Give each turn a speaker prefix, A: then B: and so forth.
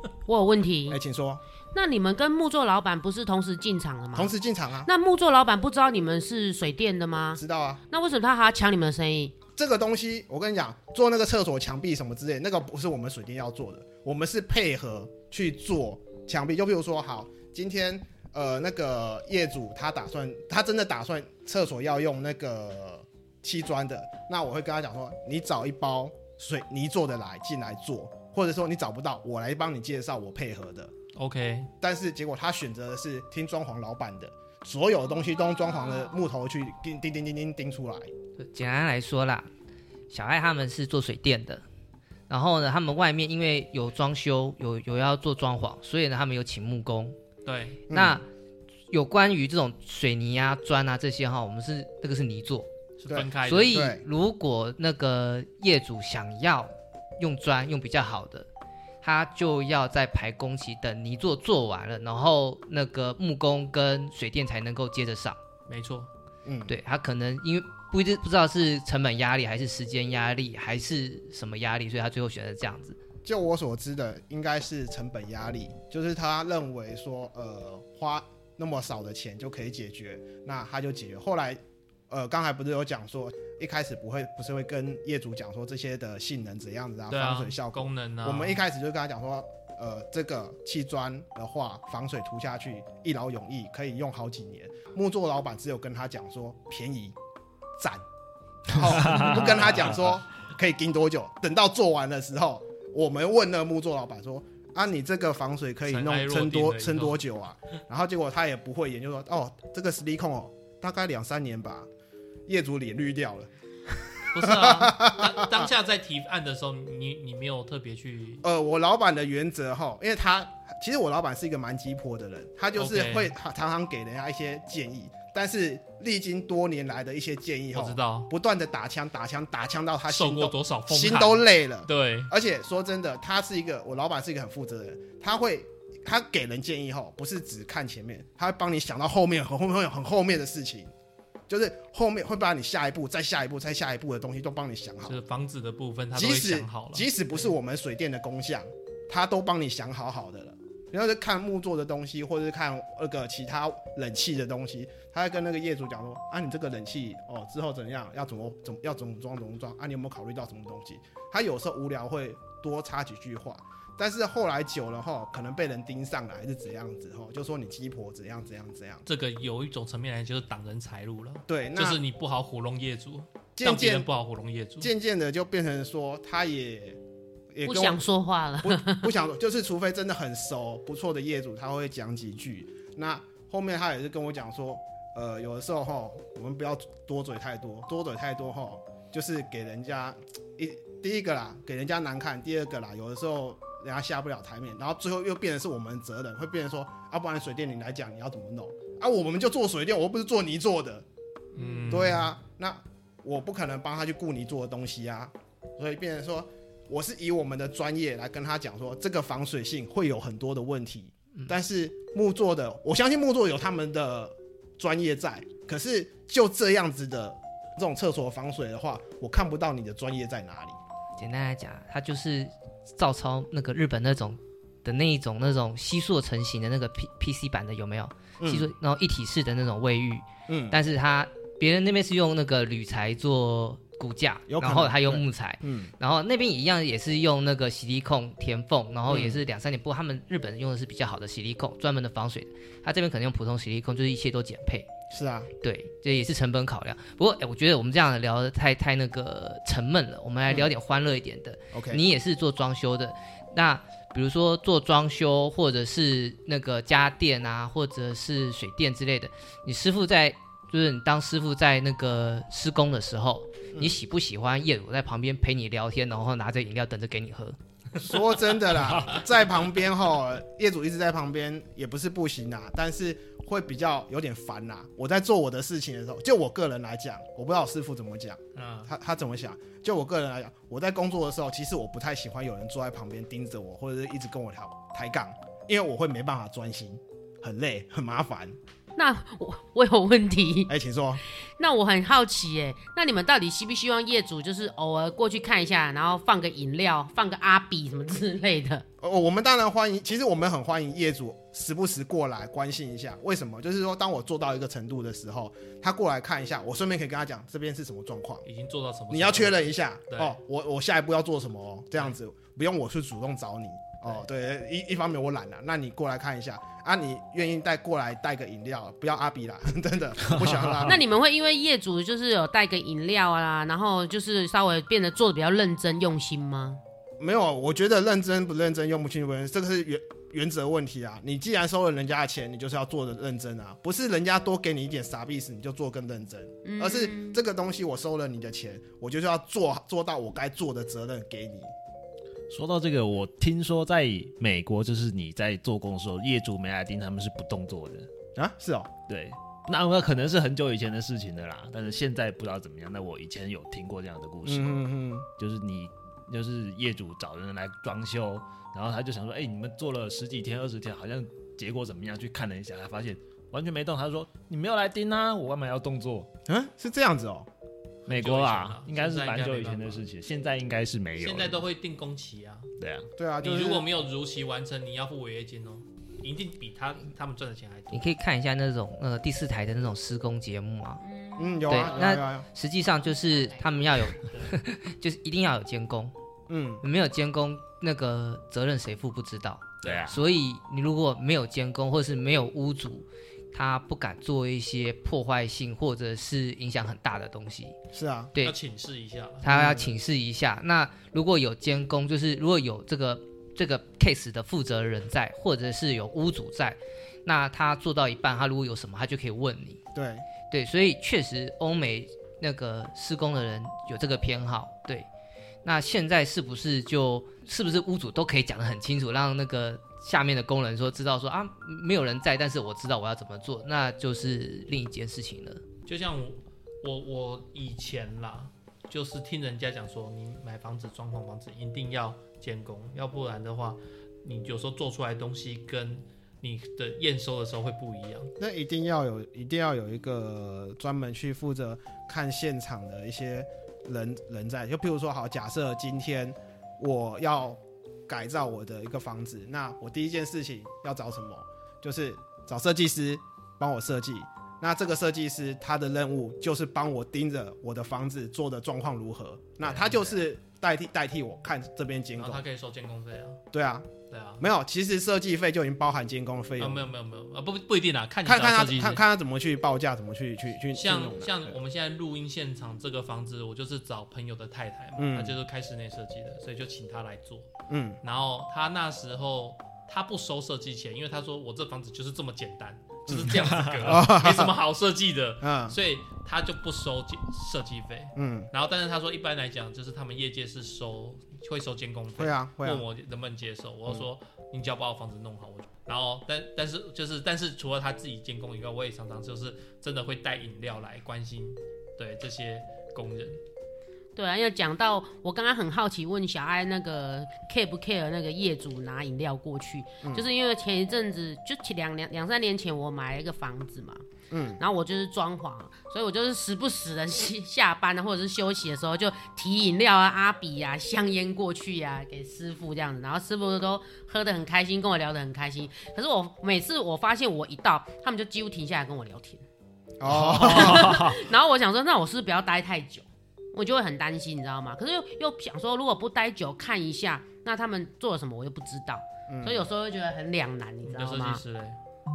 A: 我有问题
B: 哎、，请说，
A: 那你们跟木作老板不是同时进场了吗
B: 同？时进场啊，
A: 那木作老板不知道你们是水电的吗？
B: 知道啊。
A: 那为什么他还要抢你们的生意？
B: 这个东西，我跟你讲，做那个厕所墙壁什么之类，那个不是我们水电要做的，我们是配合去做墙壁。就比如说，好，今天呃那个业主他打算，他真的打算厕所要用那个砌砖的，那我会跟他讲说，你找一包水泥做的来进来做，或者说你找不到，我来帮你介绍我配合的。
C: OK，
B: 但是结果他选择的是听装潢老板的，所有东西都用装潢的木头去钉钉钉钉钉钉出来。
D: 就简单来说啦，小爱他们是做水电的，然后呢，他们外面因为有装修，有有要做装潢，所以呢，他们有请木工。
C: 对，
B: 嗯
D: 那有关于这种水泥啊、砖啊这些哈，我们是那个是泥做，
C: 是
B: 对
C: 分开的，
D: 所以
B: 对
D: 如果那个业主想要用砖用比较好的，他就要在排工期等泥做做完了，然后那个木工跟水电才能够接着上。
C: 没错，
B: 嗯，
D: 对他可能因为不一定不知道是成本压力还是时间压力还是什么压力，所以他最后选择这样子。
B: 就我所知的，应该是成本压力，就是他认为说，呃，花那么少的钱就可以解决，那他就解决。后来，呃，刚才不是有讲说，一开始不会不是会跟业主讲说这些的性能怎样子啊，
C: 对
B: 防
C: 啊
B: 水，效果。
C: 功能啊，
B: 我们一开始就跟他讲说，呃，这个砌砖的话，防水涂下去一劳永逸，可以用好几年。木作老板只有跟他讲说便宜， 赞，然后不跟他讲说可以盯多久。等到做完的时候，我们问那个木作老板说。啊，你这个防水可以
C: 尘埃
B: 弄
C: 落
B: 撑
C: 定
B: 多
C: 了以
B: 撑
C: 后
B: 多久啊？然后结果他也不会研究说，哦，这个实力控哦，大概两三年吧。业主脸绿掉了，
C: 不是啊，当当下在提案的时候，你你没有特别去
B: 呃，我老板的原则哈，因为他其实我老板是一个蛮鸡婆的人，他就是会常常给人家一些建议，但是历经多年来的一些建议
C: 我
B: 后
C: 知，道
B: 不断的打枪打枪打枪到他
C: 受
B: 心
C: 过
B: 都
C: 多少风
B: 心
C: 寒，
B: 都累了。
C: 对，
B: 而且说真的，他是一个我老板是一个很负责的人，他会他给人建议后，不是只看前面，他会帮你想到后面很后面很后面的事情，就是后面会把你下一步再下一步再下一步的东西都帮你想好
C: 就。是房子的部分，他都
B: 即
C: 会
B: 使
C: 想好了，
B: 即使不是我们水电的工项，他都帮你想好好的了。然后就看木做的东西，或者是看那个其他冷气的东西，他会跟那个业主讲说：啊，你这个冷气哦，之后怎样，要怎么怎么要怎么装怎么装啊？你有没有考虑到什么东西？他有时候无聊会多插几句话，但是后来久了哈，可能被人盯上了还是怎样子哈，就说你鸡婆怎样怎样怎样。
C: 这个有一种层面来讲就是挡人财路了，
B: 对，那
C: 就是你不好糊弄业主，
B: 渐
C: 让别人
B: 渐
C: 不好糊弄业主，
B: 渐渐的就变成说，他也也
A: 不
B: 跟我
A: 想说话了。
B: 不想说，就是除非真的很熟不错的业主，他会讲几句。那后面他也是跟我讲说，呃，有的时候哈，我们不要多嘴太多，多嘴太多哈，就是给人家一第一个啦，给人家难看；第二个啦，有的时候人家下不了台面，然后最后又变成是我们的责任，会变成说，啊，不然水电你来讲你要怎么弄啊？我们就做水电，我又不是做泥做的，
C: 嗯，
B: 对，啊，那我不可能帮他去顾你做的东西啊，所以变成说，我是以我们的专业来跟他讲说，这个防水性会有很多的问题，但是木作的，我相信木作有他们的专业在，可是就这样子的这种厕所防水的话，我看不到你的专业在哪里。
D: 简单来讲，它就是照抄那个日本那种的那一种那种吸塑成型的那个 P P C 版的有没有？吸塑，然后一体式的那种卫浴，
B: 嗯，
D: 但是它别人那边是用那个铝材做骨架，
B: 有可
D: 然
B: 能
D: 后它用
B: 对
D: 木材，
B: 嗯
D: 然后那边一样也是用那个洗涤控填缝，然后
B: 嗯
D: 也是两三年，不过他们日本用的是比较好的洗涤控，专门的防水的，他这边可能用普通洗涤控，就是一切都减配。
B: 是啊，
D: 对，这也是成本考量。不过，哎，我觉得我们这样聊的太太那个沉闷了，我
B: 嗯
D: 们来聊点欢乐一点的。
B: OK，
D: 你也是做装修的，那比如说做装修，或者是那个家电啊，或者是水电之类的，你师傅在就是你当师傅在那个施嗯工的时候，你喜不喜欢业主在旁边陪你聊天，然后拿着饮料等着给你喝？
B: 说真的啦，在旁边哈，业主一直在旁边也不是不行啦，但是会比较有点烦啦。我在做我的事情的时候，就我个人来讲，我不知道我师傅怎么讲，
C: 嗯，
B: 他他怎么想。就我个人来讲，我在工作的时候，其实我不太喜欢有人坐在旁边盯着我，或者是一直跟我聊抬杠，因为我会没办法专心，很累，很麻烦。
A: 那我我有问题，
B: 哎、请说。
A: 那我很好奇哎，那你们到底希不希望业主就是偶尔过去看一下，然后放个饮料，放个阿比什么之类的？
B: 呃，我们当然欢迎，其实我们很欢迎业主时不时过来关心一下。为什么？就是说，当我做到一个程度的时候，他过来看一下，我顺便可以跟他讲这边是什么状况，
C: 已经做到什么？
B: 你要确，认一下
C: 哦对
B: 哦。我我下一步要做什么哦？这样子不用我去主动找你哦。对，一一方面我懒了、啊那你过来看一下啊，你愿意带过来带个饮料，不要阿比啦， 真的我不喜欢阿比
A: 那你们会因为业主就是有带个饮料啊，然后就是稍微变得做的比较认真用心吗？
B: 没有，我觉得认真不认真用不清不认真，这个是原原则问题啊。你既然收了人家的钱，你就是要做的认真啊，不是人家多给你一点傻逼死你就做更认真，
C: 嗯
B: 而是这个东西我收了你的钱，我就是要做做到我该做的责任给你。
E: 说到这个，我听说在美国，就是你在做工的时候，业主没来盯，他们是不动作的。
B: 啊，是哦，
E: 对，那那可能是很久以前的事情了啦，但是现在不知道怎么样。那我以前有听过这样的故事，
B: 嗯嗯
E: 就是你就是业主找人来装修，然后他就想说，哎、你们做了十几天、二十天，好像结果怎么样？去看了一下，他发现完全没动。他说，你没有来盯啊，我干嘛要动作？
B: 嗯，啊是这样子哦，
E: 美国啊
C: 了，
E: 应该是
C: 现在应
E: 蛮
C: 该
E: 久以
C: 没
E: 前
C: 办
E: 的
C: 法
E: 事情，现在应该是没有了。
C: 现在都会定工期啊。
E: 对啊，
B: 对啊，就
C: 你
B: 是
C: 如果没有如期完成，你要付违约金哦，一定比他他们赚的钱还
D: 你
C: 多。
D: 可以看一下那种呃第四台的那种施工节目啊，
B: 嗯有啊有啊
D: 对
B: 有啊有啊，
D: 实际上就是他们 要有，就是一定要有监工，
B: 嗯
D: 没有监工那个责任谁负不知道。
E: 对啊，
D: 所以你如果没有监工，或者是没有屋主，他不敢做一些破坏性或者是影响很大的东西，
B: 是啊，
D: 对
C: 要请示一下啦。
D: 他要请示一下。那如果有监工，就是如果有这个这个 case 的负责人在，或者是有屋主在，那他做到一半，他如果有什么，他就可以问你。
B: 对，
D: 对，所以确实欧美那个施工的人有这个偏好。对，那现在是不是就是不是屋主都可以讲得很清楚，让那个下面的工人说知道说啊没有人在，但是我知道我要怎么做，那就是另一件事情了。
C: 就像我我我以前啦，就是听人家讲说，你买房子装潢房子一定要监工，要不然的话，你有时候做出来的东西跟你的验收的时候会不一样。
B: 那一定要有一定要有一个专门去负责看现场的一些人人在，就譬如说好，假设今天我要改造我的一个房子，那我第一件事情要找什么？就是找设计师帮我设计。那这个设计师他的任务就是帮我盯着我的房子做的状况如何，那他就是代替代替我看这边监
C: 然后
B: 工
C: 他。可以收监工费啊，
B: 对啊，
C: 对啊，
B: 没有，其实设计费就已经包含监工的费
C: 啊
B: 用
C: 没。有没有没有啊不不一定啊，看你
B: 看看
C: 找
B: 他
C: 设计师
B: 看看他怎么去报价，怎么去去去去弄
C: 像
B: 的
C: 像
B: 对
C: 我们现在录音现场这个房子，我就是找朋友的太太嘛，
B: 嗯
C: 她就是开室内设计的，所以就请她来做。
B: 嗯
C: 然后她那时候她不收设计钱，因为她说我这房子就是这么简单，就是这样子格，没什么好设计的，
B: 嗯
C: 所以她就不收计设计费。
B: 嗯，
C: 然后但是她说一般来讲，就是他们业界是收会收监工费
B: 会，啊会啊
C: 问，我能不能接受，我就说、你只要把我房子弄好，我就。然后，但但是就是，但是除了他自己监工以外，我也常常就是真的会带饮料来关心，对这些工人。
A: 对啊，因为讲到我刚刚很好奇问小艾那个 care 不 care 那个业主拿饮料过去，就是因为前一阵子就前两两两三年前我买了一个房子嘛，
B: 嗯，
A: 然后我就是装潢，啊所以我就是时不时的 下班啊或者是休息的时候就提饮料啊、阿比呀、香烟过去呀、给师傅这样子，然后师傅都喝得很开心，跟我聊得很开心。可是我每次我发现我一到，他们就几乎停下来跟我聊天。
B: 哦，
A: 然后我想说，那我是不是不要待太久？我就会很担心，你知道吗？可是又又想说，如果不待久看一下，那他们做了什么我又不知道，所以有时候会觉得很两难，你
C: 你
A: 知
C: 的
A: 道
C: 嗯设
A: 吗
C: 计？师嘞？